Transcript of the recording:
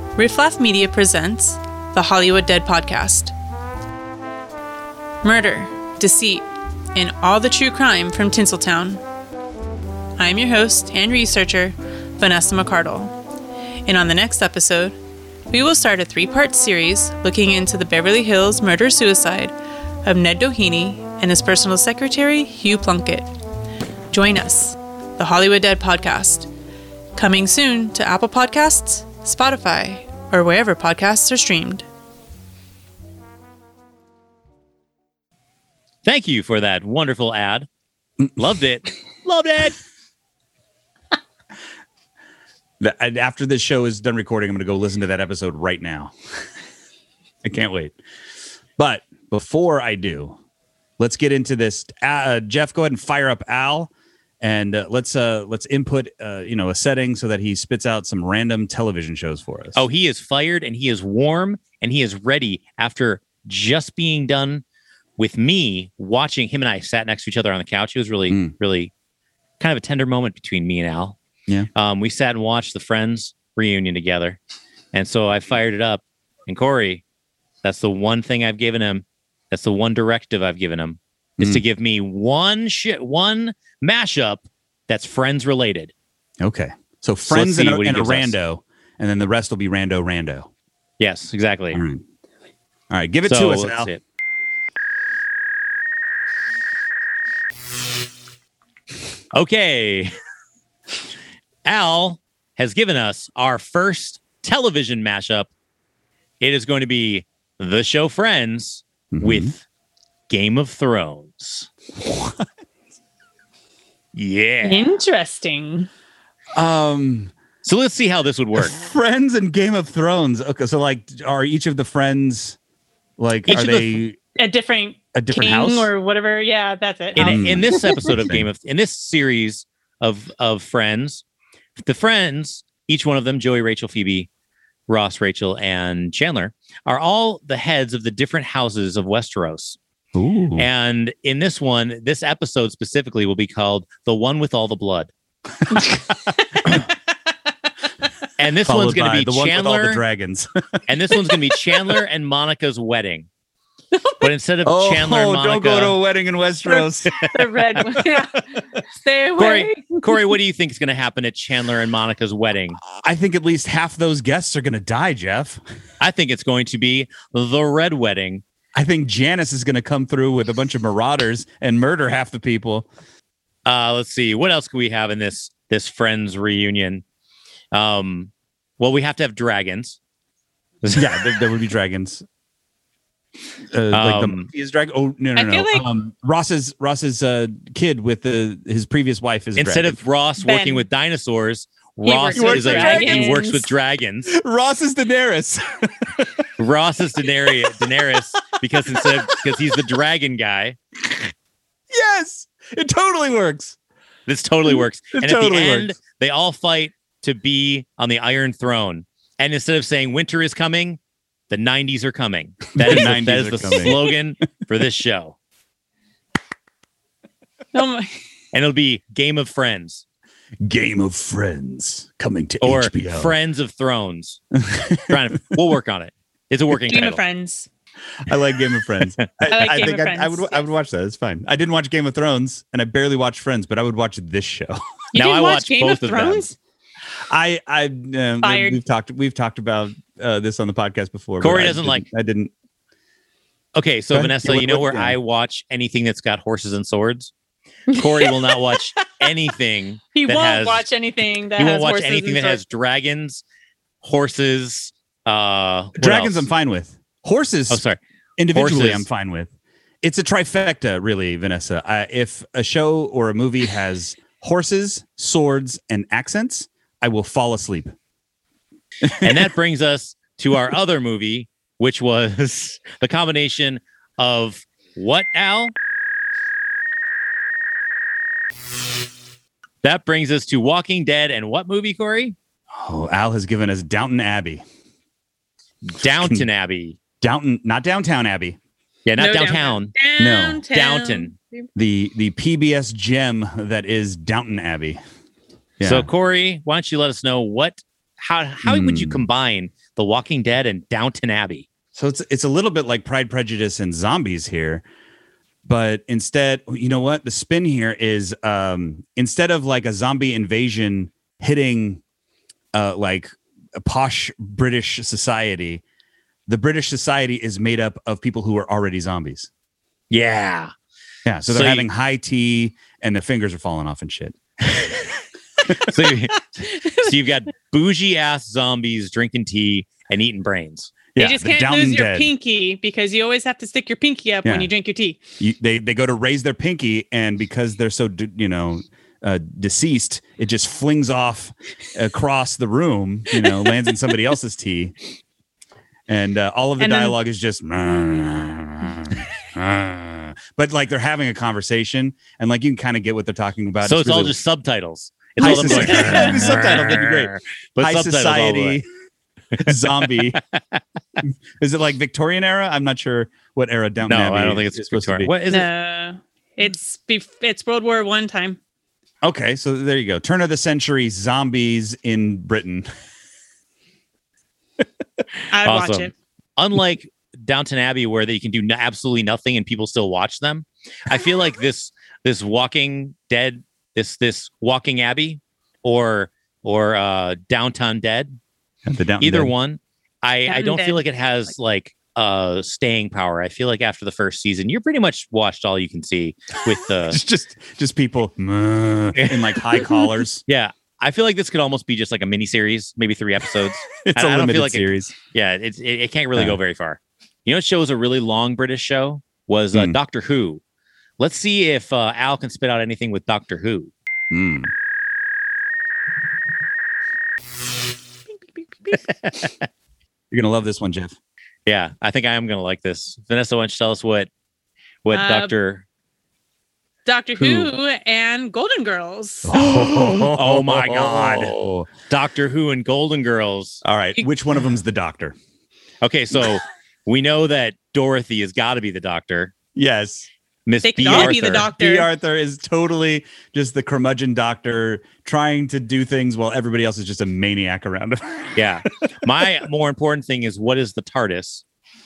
Rifflaff Media presents the Hollywood Dead Podcast. Murder, deceit, and all the true crime from Tinseltown. I'm your host and researcher, Vanessa McCardle. And on the next episode, we will start a three part series looking into the Beverly Hills murder suicide of Ned Doheny and his personal secretary, Hugh Plunkett. Join us, the Hollywood Dead Podcast, coming soon to Apple Podcasts, Spotify, or wherever podcasts are streamed. Thank you for that wonderful ad. Loved it. Loved it. The, and after this show is done recording, I'm going to go listen to that episode right now. I can't wait. But before I do, let's get into this. Uh, Jeff, go ahead and fire up Al, and uh, let's uh, let's input uh, you know a setting so that he spits out some random television shows for us. Oh, he is fired and he is warm and he is ready after just being done with me watching him and I sat next to each other on the couch. It was really, Mm. really kind of a tender moment between me and Al. Yeah. Um, we sat and watched the Friends reunion together. And so I fired it up. And Corey, that's the one thing I've given him. That's the one directive I've given him is Mm. to give me one shit, one mashup that's Friends related. okay. So friends and, see a, what he and a gives us. rando, and then the rest will be rando rando. Yes, exactly. All right. All right, give it So to us, let's Al. see it. Okay. Al has given us our first television mashup. It is going to be the show Friends Mhm. with Game of Thrones. Yeah. Interesting. um So let's see how this would work. friends and Game of Thrones. Okay, so like, are each of the friends like Each are of the- they A different, a different king house? or whatever. Yeah, that's it. in, Um, Um, in this episode of Game Interesting. of in this series of of Friends, the friends, each one of them, Joey, Rachel, Phoebe, Ross, Rachel, and Chandler, are all the heads of the different houses of Westeros. Ooh. And in this one, this episode specifically will be called "The One with All the Blood," and this Followed one's going by to be the one with all the Chandler, dragons. and this one's going to be Chandler and Monica's wedding. But instead of Chandler and Monica, Oh, don't go to a wedding in Westeros. the red one. Yeah. Stay away. Corey, Corey, what do you think is going to happen at Chandler and Monica's wedding? I think at least half those guests are going to die, Jeff. I think it's going to be the Red Wedding. I think Janice is going to come through with a bunch of marauders and murder half the people. Uh, let's see what else can we have in this this Friends reunion. Um, well, we have to have dragons. Yeah, there, there would be dragons. Uh, like the Um, Mafia's dragon. Oh no, no, I no! feel like- um, Ross's Ross's uh, kid with the his previous wife is a Instead dragon. of Ross Ben. working with dinosaurs, He Ross works is with a dragons. he works with dragons. Ross is Daenerys. Ross is Daenerys, Daenerys because instead of because he's the dragon guy. yes, it totally works. This totally works. It and totally at the end, works. they all fight to be on the Iron Throne. And instead of saying winter is coming, the 90s are coming. That The is the, 90s that is are the coming. slogan for this show. Oh my. And it'll be Game of Friends Game of Friends coming to or HBO. Friends of Thrones. Trying to, we'll work on it. It's a working Game title. of Friends. I like Game of Friends. I, like I Game think of I, I would Friends, I would watch that. It's fine. I didn't watch Game of Thrones and I barely watched Friends, but I would watch this show. You Now didn't I watch watched Game both of of them. Thrones? I I um, Fired. we've talked we've talked about uh, this on the podcast before. but Corey I doesn't didn't- like- I didn't. Okay, so Go ahead. Vanessa, Yeah, what- you know what- where yeah. I watch anything that's got horses and swords? Corey will not watch anything. He that won't has- watch anything that he has won't watch horses anything and that has dragons, horses, uh what Dragons. else? I'm fine with horses. Oh, sorry. individually, Horses. I'm fine with. It's a trifecta, really, Vanessa. Uh, if a show or a movie has horses, swords, and accents, I will fall asleep. and that brings us to our other movie, which was the combination of what, Al? That brings us to Walking Dead and what movie, Corey? Oh, Al has given us Downton Abbey. Downton Abbey. Downton, not downtown Abbey. Yeah, not No, downtown. Downtown. Downton. The the PBS gem that is Downton Abbey. Yeah. So, Corey, why don't you let us know what, how, how would you Hmm. combine The Walking Dead and Downton Abbey? So it's it's a little bit like Pride, Prejudice, and Zombies here, but instead, you know what? The spin here is um, instead of like a zombie invasion hitting uh, like a posh British society, the British society is made up of people who are already zombies. Yeah. Yeah, so So they're you- having high tea, and their fingers are falling off and shit. So, you- so you've got bougie ass zombies drinking tea and eating brains. You Yeah, just the can't Downton lose your Dead. pinky because you always have to stick your pinky up Yeah. when you drink your tea. You, they they go to raise their pinky, and because they're so d- you know uh, deceased, it just flings off across the room, you know, lands in somebody else's tea. And uh, all of the And then- dialogue is just, but like they're having a conversation and like you can kind of get what they're talking about. so it's all really- just subtitles. It's High all them going, society. That'd be subtitles, that'd be great. But high subtitles all the way. society zombie. is it like Victorian era? I'm not sure what era down. No, I don't think it's supposed to Victorian. be. What is it? no, it's bef- it's World War One time. Okay, so there you go. Turn of the century zombies in Britain. I'd watch Awesome. it. Unlike Downton Abbey, where they can do no- absolutely nothing and people still watch them, I feel like this this Walking Dead, this this Walking Abbey, or or uh, Downtown Dead, The down, either the- one i i Haven't don't been. feel like it has like uh staying power i feel like after the first season you're pretty much watched all you can see with the It's just just people "Meh," in like high collars. yeah i feel like this could almost be just like a mini series maybe three episodes It's I- a I don't limited feel like it- series. yeah it's it, it can't really Yeah. go very far you know what show was a really long british show was uh, Hmm. doctor who let's see if uh, al can spit out anything with doctor who Mm. You're gonna love this one, Jeff. yeah i think i am gonna like this vanessa why don't you tell us what what Uh, doctor Doctor Who? Who and Golden Girls. Oh, my God. All doctor who and golden girls right, which one of them's the doctor? Okay, so we know that Dorothy has got to be the doctor. Yes. Miss They could B. all Arthur. be the doctor. B. Arthur is totally just the curmudgeon doctor trying to do things while everybody else is just a maniac around him. Yeah. My more important thing is what is the TARDIS?